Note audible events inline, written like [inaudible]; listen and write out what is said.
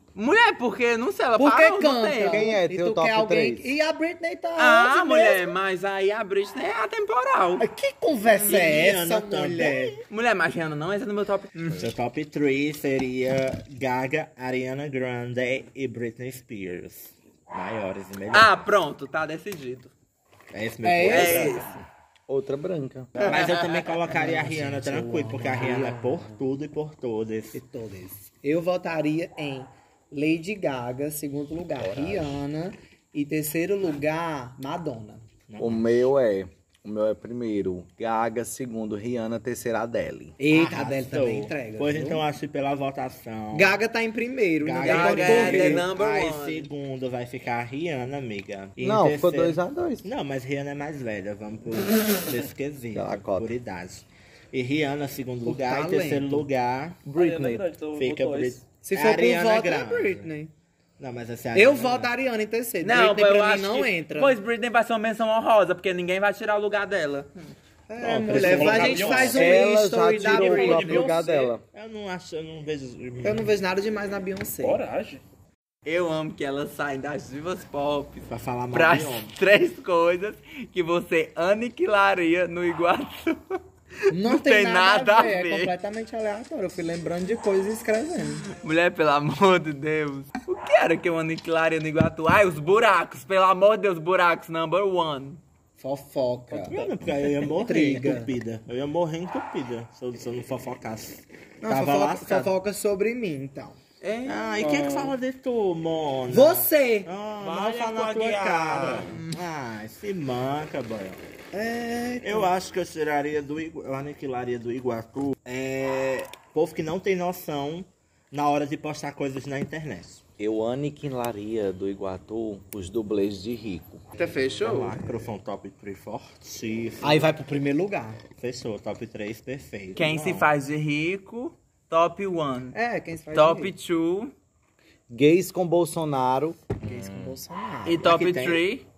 Mulher, porque não sei, ela Porque parou no canta. tempo. Quem é E teu tu top quer alguém... três? E a Britney tá Ah, onde mulher, mesmo? mas aí a Britney é atemporal. Mas Que conversa é Rihanna tá essa, também. mulher? Mulher, mas Rihanna não entra no meu top. Seu top 3 seria Gaga, Ariana Grande e Britney Spears. Maiores e melhores. Ah, pronto, tá decidido. é esse meu é top É três. isso. Outra branca. [laughs] Mas eu também colocaria a Rihanna gente, eu tranquilo, amo porque a a Rihanna é Rihanna. por tudo e por todas. de todas. Eu votaria em Lady Gaga, segundo lugar, Rihanna. E terceiro lugar, Madonna. O meu é. O meu é primeiro. Gaga, segundo, Rihanna, terceira Adele. Eita, a Adele Arrasou. também entrega. Pois viu? então acho que pela votação. Gaga tá em primeiro. Gaga, ninguém pode Gaga correr. é the number Aí, one. segundo vai ficar a Rihanna, amiga. E em não, ficou terceiro- 2x2. Não, mas Rihanna é mais velha, vamos [laughs] por pesquisar, Pela cota. por idade. E Rihanna, segundo lugar, e talento. terceiro lugar Britney. fica Britney. Se for por Ariana voto, é Grande. Britney. Não, mas essa é a Eu Ariana voto a Grande. Ariana em terceiro. Não, Britney eu pra acho mim não que- entra. Pois Britney vai ser uma menção honrosa, porque ninguém vai tirar o lugar dela. é, Não, mulher, preciso vai- a gente colocar faz um Ela já history da tirou o Britney. próprio lugar dela. Eu não acho, eu não vejo. Eu não vejo nada demais na Beyoncé. Coragem. Eu amo que ela sai das divas pop Pra falar mal pras de homem. três coisas que você aniquilaria no Iguaçu. Não, Não tem, tem nada, nada a É ver. completamente aleatório. Eu fui lembrando de coisas e escrevendo. Mulher, pelo amor de Deus. O que era que eu aniquilaria no Iguatu? Ai, os buracos, pelo amor de Deus, buracos, number one. Fofoca. Eu não, porque eu ia morrer Intriga. entupida. Eu ia morrer entupida se eu, se eu não fofocasse. Não, Tava fofoca, lascado. fofoca sobre mim, então. É. Ah, e quem é que fala de tu, mona? Você! Ah, Vai não fala com a na tua guiada. cara. Ah, se manca, boy. É, Eu acho que eu tiraria do Igu- eu aniquilaria do Iguatu é povo que não tem noção na hora de postar coisas na internet. Eu aniquilaria do Iguatu os dublês de rico. Até fechou? Lacro foi um top 3 fortíssimo. Aí vai pro primeiro lugar. Fechou, top 3 perfeito. Quem se Não. faz de rico, top one. É, quem se faz Top direito. two Gays com Bolsonaro. é Gays com Bolsonaro. e top tem. three,